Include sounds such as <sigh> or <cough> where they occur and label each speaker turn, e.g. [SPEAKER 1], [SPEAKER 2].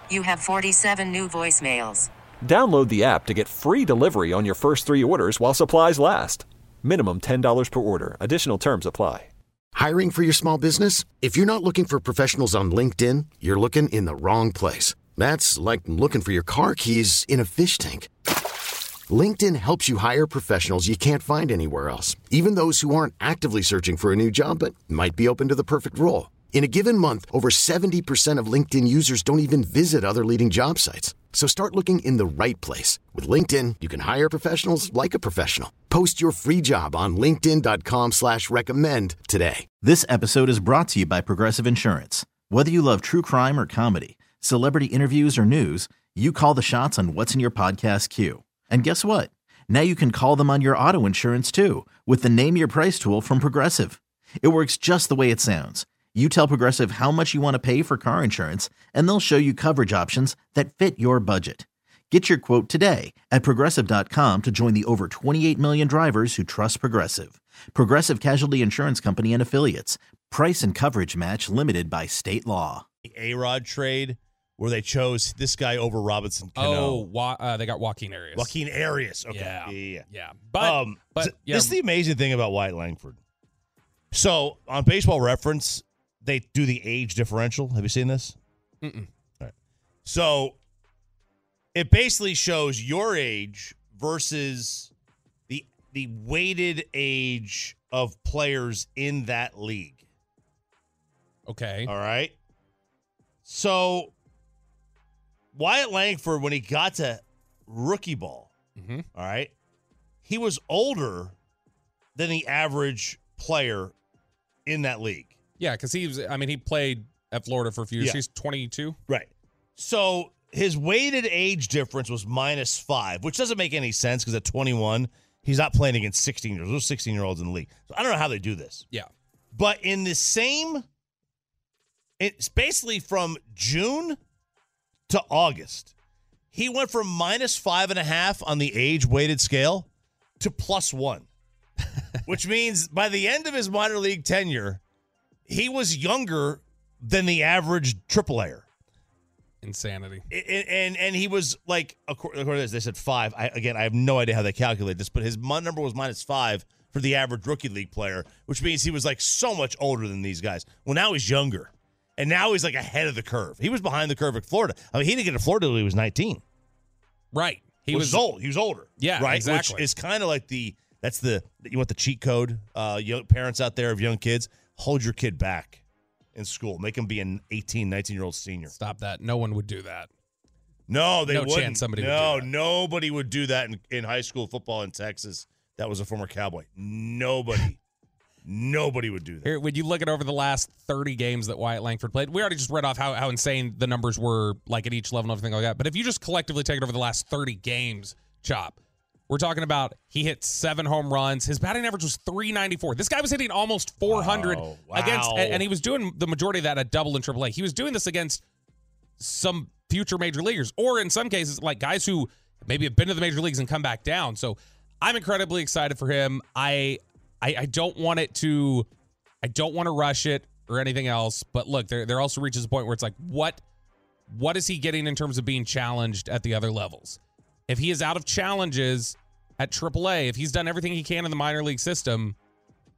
[SPEAKER 1] You have 47 new voicemails.
[SPEAKER 2] Download the app to get free delivery on your first three orders while supplies last. Minimum $10 per order. Additional terms apply.
[SPEAKER 3] Hiring for your small business? If you're not looking for professionals on LinkedIn, you're looking in the wrong place. That's like looking for your car keys in a fish tank. LinkedIn helps you hire professionals you can't find anywhere else, even those who aren't actively searching for a new job but might be open to the perfect role. In a given month, over 70% of LinkedIn users don't even visit other leading job sites. So start looking in the right place. With LinkedIn, you can hire professionals like a professional. Post your free job on linkedin.com slash recommend today.
[SPEAKER 4] This episode is brought to you by Progressive Insurance. Whether you love true crime or comedy, celebrity interviews or news, you call the shots on what's in your podcast queue. And guess what? Now you can call them on your auto insurance too with the Name Your Price tool from Progressive. It works just the way it sounds. You tell Progressive how much you want to pay for car insurance, and they'll show you coverage options that fit your budget. Get your quote today at progressive.com to join the over 28 million drivers who trust Progressive. Progressive Casualty Insurance Company and Affiliates. Price and coverage match limited by state law.
[SPEAKER 5] The A Rod trade where they chose this guy over Robinson
[SPEAKER 6] oh,
[SPEAKER 5] Cano.
[SPEAKER 6] wa- uh, they got Joaquin Arias.
[SPEAKER 5] Joaquin Arias. Okay.
[SPEAKER 6] Yeah.
[SPEAKER 5] Yeah. yeah,
[SPEAKER 6] Yeah,
[SPEAKER 5] yeah.
[SPEAKER 6] but
[SPEAKER 5] um,
[SPEAKER 6] but yeah,
[SPEAKER 5] this is the amazing thing about Wyatt Langford. So on Baseball Reference, they do the age differential. Have you seen this?
[SPEAKER 6] Mm-mm.
[SPEAKER 5] All right. So it basically shows your age versus the the weighted age of players in that league.
[SPEAKER 6] okay.
[SPEAKER 5] All right. So Wyatt Langford, when he got to rookie ball,
[SPEAKER 6] hmm
[SPEAKER 5] all right, he was older than the average player in that league.
[SPEAKER 6] Yeah, because he was. I mean, he played at Florida for a few years.
[SPEAKER 5] Yeah.
[SPEAKER 6] He's 22.
[SPEAKER 5] Right. So his weighted age difference was minus five, which doesn't make any sense because at 21, he's not playing against 16 years. Those 16 year olds in the league. So I don't know how they do this.
[SPEAKER 6] Yeah.
[SPEAKER 5] But in the same, it's basically from June to August, he went from minus five and a half on the age weighted scale to plus one, <laughs> which means by the end of his minor league tenure, he was younger than the average triple A'er.
[SPEAKER 6] Insanity.
[SPEAKER 5] And, and and he was like according to this, they said five. I, again, I have no idea how they calculate this, but his number was minus five for the average rookie league player, which means he was like so much older than these guys. Well, now he's younger, and now he's like ahead of the curve. He was behind the curve at Florida. I mean, he didn't get to Florida until he was 19.
[SPEAKER 6] Right. He
[SPEAKER 5] He
[SPEAKER 6] was,
[SPEAKER 5] was old. He was older.
[SPEAKER 6] Yeah,
[SPEAKER 5] right.
[SPEAKER 6] exactly.
[SPEAKER 5] Which is kind of like the that's the you want the cheat code. Uh, young parents out there of young kids, hold your kid back in school. Make him be an 18, 19 year old senior.
[SPEAKER 6] Stop that. No one would do that.
[SPEAKER 5] No, they
[SPEAKER 6] No
[SPEAKER 5] wouldn't.
[SPEAKER 6] chance somebody would
[SPEAKER 5] no,
[SPEAKER 6] do that.
[SPEAKER 5] nobody would do that in, in high school football in Texas. That was a former cowboy. Nobody, <laughs> nobody would do that.
[SPEAKER 6] Here, when you look at over the last 30 games that Wyatt Langford played, we already just read off how, how insane the numbers were, like at each level and everything like that. But if you just collectively take it over the last 30 games, Chop, we're talking about he hit seven home runs. His batting average was 394. This guy was hitting almost 400
[SPEAKER 5] Wow,
[SPEAKER 6] against,
[SPEAKER 5] wow.
[SPEAKER 6] and, and he was doing the majority of that at double and triple A. He was doing this against some future major leaguers, or in some cases, like guys who maybe have been to the major leagues and come back down. So I'm incredibly excited for him. I I, I don't want it to I don't want to rush it or anything else. But look, there there also reaches a point where it's like, what what is he getting in terms of being challenged at the other levels? If he is out of challenges at AAA, if he's done everything he can in the minor league system,